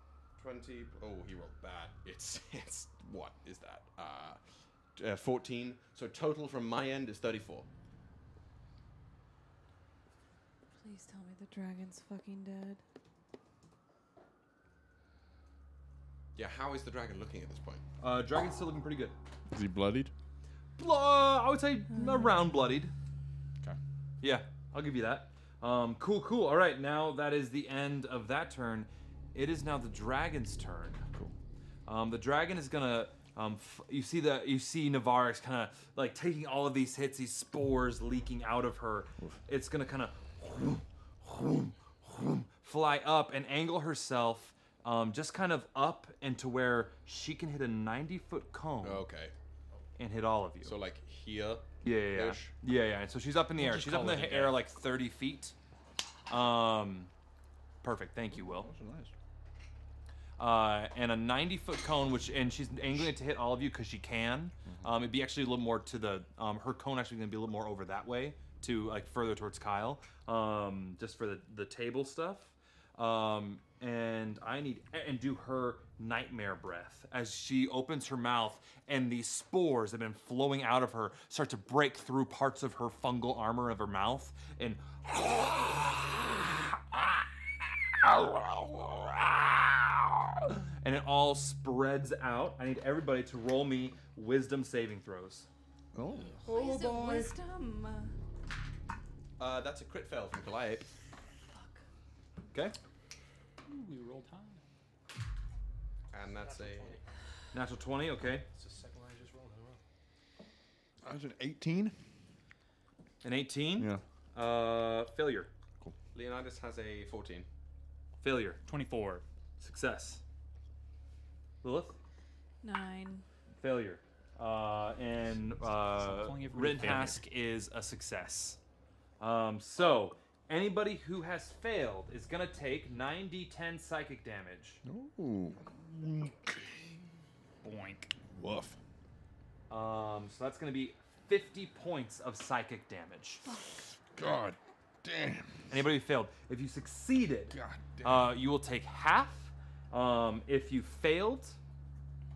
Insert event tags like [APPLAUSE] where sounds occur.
20. Oh, he rolled bad. It's. It's. What is that? Uh, uh, 14. So total from my end is 34. Please tell me the dragon's fucking dead. Yeah, how is the dragon looking at this point? Uh, dragon's still looking pretty good. Is he bloodied? Bl- uh, I would say around bloodied. Okay. Yeah, I'll give you that. Um, cool, cool. All right, now that is the end of that turn. It is now the dragon's turn. Cool. Um, the dragon is gonna. Um, f- you see the you see Navarre's kind of like taking all of these hits, these spores leaking out of her. It's gonna kind of fly up and angle herself, um, just kind of up and to where she can hit a ninety foot cone Oh. Okay. and hit all of you. So, like, here. Yeah, yeah, yeah. ish. yeah, yeah. And so she's up in the air. She's up in the air like 30 feet. Um, perfect. Thank you, Will. Uh, and a 90 foot cone, which and she's angling it to hit all of you because she can. Um, it'd be actually a little more to the um, her cone actually gonna be a little more over that way to like further towards Kyle, um, just for the the table stuff. Um, and I need and do her nightmare breath as she opens her mouth and these spores that have been flowing out of her start to break through parts of her fungal armor of her mouth and [LAUGHS] Ah, and it all spreads out. I need everybody to roll me wisdom saving throws. Oh. Oh boy. Wisdom. Uh, that's a crit fail from Calliope. Okay? Ooh, we rolled high. And that's a. Natural 20, okay. It's the second line I just rolled in a row. I was an 18? An 18? Yeah. Uh, failure. Leonidas has a 14. Failure. 24. Success. Lilith? Nine. Failure. Uh, and uh, calling everybody Rintask is a success. Um, so, anybody who has failed is going to take 9d10 psychic damage. Ooh. Boink. Woof. Um, so, that's going to be 50 points of psychic damage. God damn. Anybody who failed. If you succeeded, God damn. Uh, you will take half. Um, if you failed,